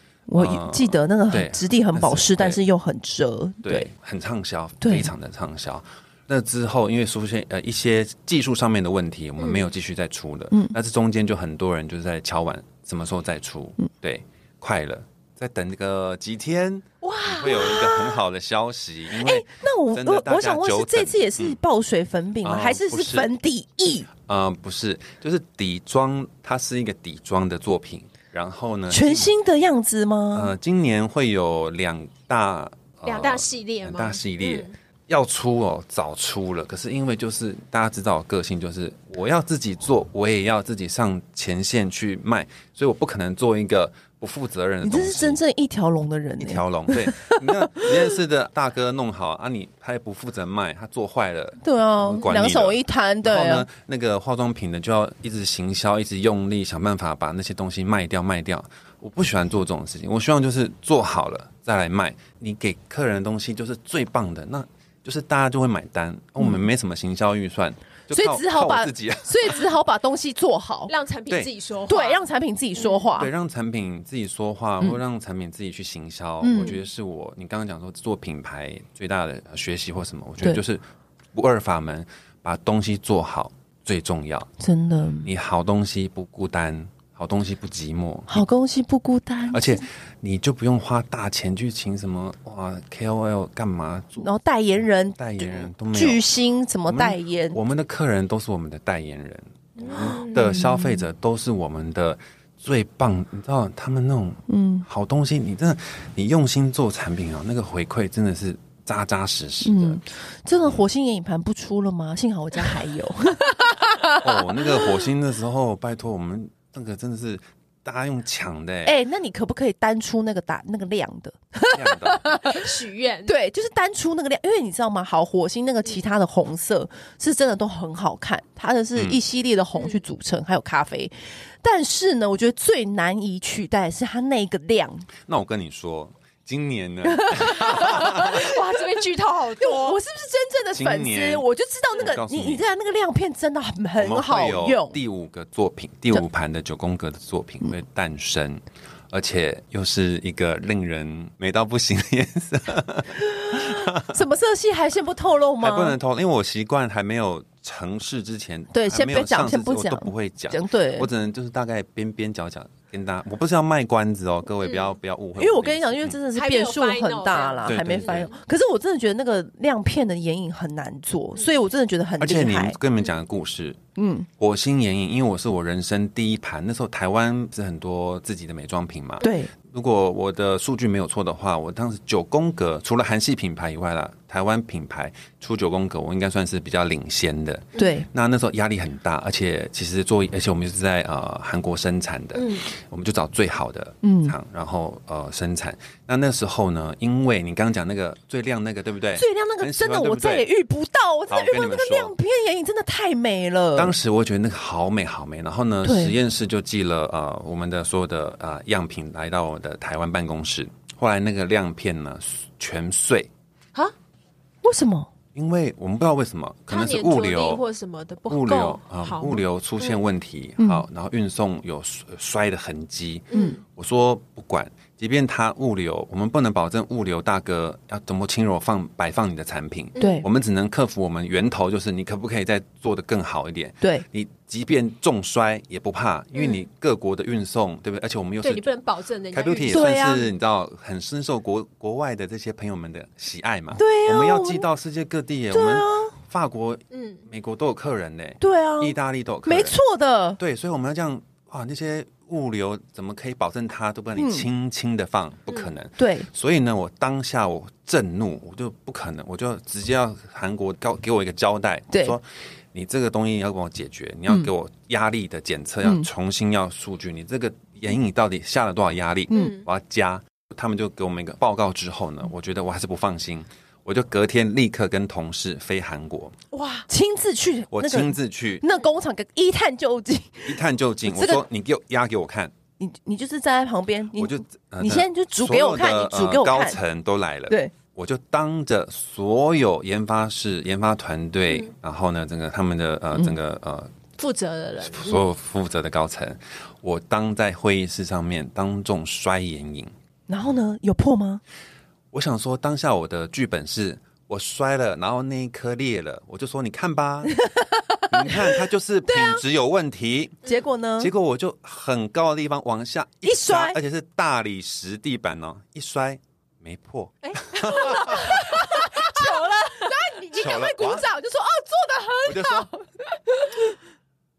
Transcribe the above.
我呃记得那个很对质地很保湿，但但是是又很折。对，，很畅销，对非常的畅销。那之后，因为出现呃一些技术上面的问题，我们没有继续再出了。嗯，那这中间就很多人就是在敲碗，什么时候再出？对，快了，再等个几天，哇，会有一个很好的消息。因为、那我真的大我我家想问是久这等次也是爆水粉饼吗？嗯还是是不是粉底液？呃不是，就是底妆，它是一个底妆的作品。然后呢，全新的样子吗？呃今年会有两大呃两大系列很吗？大系列、嗯要出哦，早出了。可是因为就是大家知道我个性，就是我要自己做，我也要自己上前线去卖，所以我不可能做一个不负责任的你东这西。是真正一条龙的人一欸，条龙， 对，你看实验室的大哥弄好啊你，他也不负责卖，他做坏了，对啊管，理两手了一摊，对然后啊呢，，那个化妆品的就要一直行销，一直用力想办法把那些东西卖掉卖掉。我不喜欢做这种事情，我希望就是做好了再来卖。你给客人的东西就是最棒的，那就是大家就会买单。哦我们没什么行销预算，就嗯所以靠只好靠我把自己啊所以只好把东西做好，让产品对自己说话，对，让产品自己说话对，让产品自己说话，或让产品自己去行销。嗯我觉得是我你刚刚讲说做品牌最大的学习或什么，我觉得对就是不二法门，把东西做好最重要。真的你好东西不孤单，好东西不寂寞，好东西不孤单而。且你就不用花大钱去请什么哇 KOL 干嘛做然后代言人、代言人都嗯没巨有。星怎么我们代言？我们的客人都是我们的代言人，我们的消费者都是我们的最棒，你知道他们那种嗯好东西，你真的你用心做产品啊，那个回馈真的是扎扎实实的。嗯，这个火星眼影盘不出了吗？幸好我家还 有。哦，那个火星的时候，拜托我们那个真的是大家用抢 的、欸，哎、那你可不可以单出那个打那个亮的？这样的许 愿，对，就是单出那个亮，因为你知道吗？好，火星那个其他的红色是真的都很好看，它的嗯是一系列的红去组成，还有咖啡。但是呢，我觉得最难以取代的是它那个亮，那我跟你说，今年呢， 哇，这边剧透好因为我多我，是不是真正的粉今丝？年我就知道那我个告诉你你你知道那个亮片真的很我们很好会有用，嗯第五个作品，第五盘的九宫格的作品会诞生，而且又是一个令人美到不行的颜色，什么色系还先不透露吗？还不能偷，因为我习惯还没有成事之前，对还没有先不讲上市先不之前我讲都不会讲，讲对我只能就是大概边边角角跟大家，我不是要卖关子哦，各位不要不要误会的意思，嗯因为我跟你讲，因为真的是变数很大啦，还还没没有 final 这翻样涌。可是我真的觉得那个亮片的眼影很难做，所以我真的觉得很而且厉你害。跟你们讲个故事，嗯嗯，火星眼影，因为我是我人生第一盘，那时候台湾是很多自己的美妆品嘛，对，如果我的数据没有错的话，我当时九宫格除了韩系品牌以外啦，台湾品牌出九宫格，我应该算是比较领先的。对，那那时候压力很大，而且其实做，而且我们是在呃韩国生产的，嗯我们就找最好的嗯厂，然后呃生产。那那时候呢，因为你刚刚讲那个最亮那个，对不对？最亮那个很喜真欢的对我不对再也遇不到，我真的好我遇不到跟你那们个说亮片眼影，真的太美呃了。当时我觉得那个好美好美，然后呢，对实验室就寄了呃我们的所有的啊、呃样品来到我的台湾办公室。后来那个亮片呢全碎，啊，为什么？因为我们不知道为什么，可它能是粘着物力流或什么的不物够流好啊吗，物流出现问题，好，然后运送有摔摔的痕迹。嗯嗯，我说不管，即便它物流，我们不能保证物流大哥要怎么轻柔放摆放你的产品，对我们只能克服我们源头，就是你可不可以再做得更好一点？对嗯你即便重摔也不怕，因为你各国的运送，对不对？而且我们又对你是不能保证人家开 beauty 运也对算啊是、你知道很深受国国外的这些朋友们的喜爱嘛。对啊我们要我们寄到世界各地耶，对我们啊，法国、嗯，美国都有客人呢，对啊，意大利都有客人，没错的，对，所以我们要这样啊，那些物流怎么可以保证它都不让嗯你轻轻的放？不可能。对，所以呢，我当下我震怒，我就不可能，我就直接要韩国告给我一个交代，对嗯我说你这个东西要帮我解决，你要给我压力的检测，要重新要数据，你这个眼影到底下了多少压力？嗯嗯，我要加。他们就给我们一个报告之后呢，我觉得我还是不放心，我就隔天立刻跟同事飞韩国，哇，亲自去我那亲个自去那工厂给一探究竟。一探究竟。这我个说你给我压给我看，你你就是站在旁边，你我就呃你现在就煮给我看所有的你煮给我呃看高层都来了，对，我就当着所有研发室、研发团队，嗯然后呢，整个他们的呃，整个呃，负责的人所有负责的高层，我当在会议室上面当众摔眼影。然后呢，有破吗？我想说，当下我的剧本是我摔了，然后那一颗裂了，我就说你 看吧，你看它就是品啊质有问题。结果呢？结果我就很高的地方往下嗯一摔砸而且是大理石地板哦，一摔没破。哎你你糗赶了快鼓哇掌，就说哦，我就说，